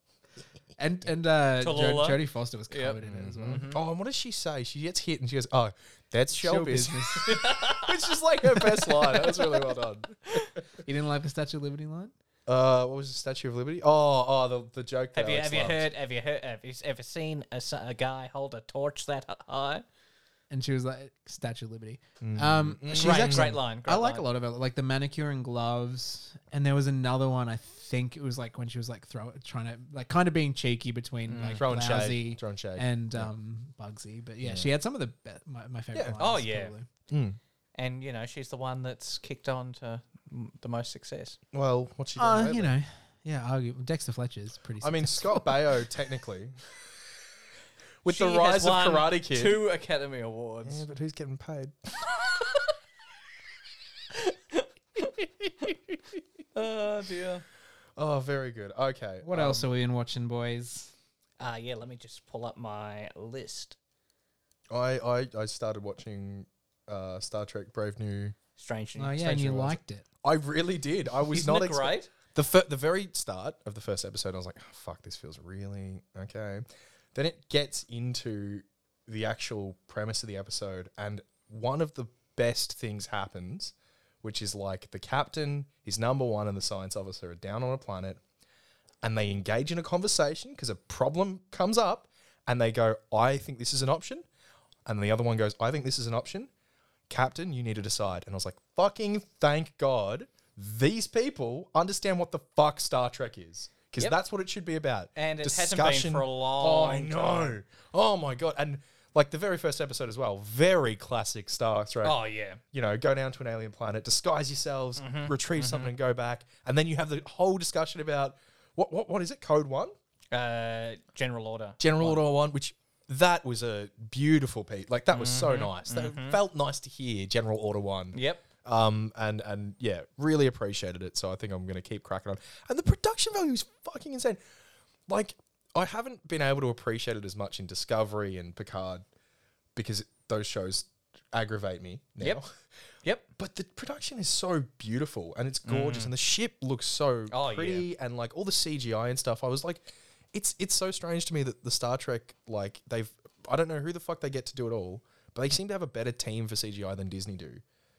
and and uh, Jo- Tallulah. Jodie Foster was covered in it as well. Oh, and what does she say? She gets hit and she goes, "Oh, that's show, Show business." business. Which is like her best line. That was really well done. you didn't like the Statue of Liberty line? Uh, what was the Statue of Liberty? Oh, oh, the, the joke. that Have you Alex have you loved. heard have you heard have you ever seen a, s- a guy hold a torch that high? And she was like Statue of Liberty. Mm. Um, she's great, actually- great line. Great I like line. a lot of it, like the manicure and gloves. And there was another one. I think it was like when she was like throw trying to like kind of being cheeky between Mm. like Mm. Throwing shade, Lousy throwing shade. and um, Bugsy. But yeah, she had some of the be- my, my favorite. Yeah. Lines, Oh, yeah. probably. Mm. And you know she's the one that's kicked on to mm, the most success. Well, what's she done Uh, lately? you know, yeah. Argue. Dexter Fletcher's pretty. I mean, Scott Baio technically, with She the rise has of won Karate Kid. two Academy Awards. but who's getting paid? Oh dear. Oh, very good. Okay. what else are we in watching, boys? Ah, yeah. Let me just pull up my list. I, I, I started watching uh, Star Trek: Brave New. Strange. Oh yeah, and Station you Ones. liked it. I really did. I was Isn't not it expect- great? the fir- the very start of the first episode. I was like, oh, "Fuck, this feels really okay." Then it gets into the actual premise of the episode, and one of the best things happens, which is like the captain, his number one, and the science officer are down on a planet, and they engage in a conversation because a problem comes up, and they go, "I think this is an option," and the other one goes, "I think this is an option." Captain, you need to decide. And I was like, fucking thank God these people understand what the fuck Star Trek is. Because Yep. that's what it should be about. And it hasn't been for a long Oh, I know. Oh my God. And like the very first episode as well, very classic Star Trek. Oh yeah. You know, go down to an alien planet, disguise yourselves, retrieve something and go back. And then you have the whole discussion about what what, what is it? Code one? Uh, General Order. General Order One, which that was a beautiful piece. Like that was so nice. That felt nice to hear General Order One. Yep. Um and and yeah, really appreciated it. So I think I'm gonna keep cracking on. And the production value is fucking insane. Like I haven't been able to appreciate it as much in Discovery and Picard because those shows aggravate me now. Yep. Yep. But the production is so beautiful and it's gorgeous and the ship looks so Mm. Oh, yeah. pretty and like all the CGI and stuff. I was like, it's it's so strange to me that the Star Trek like they've I don't know who the fuck they get to do it all, but they seem to have a better team for CGI than Disney do.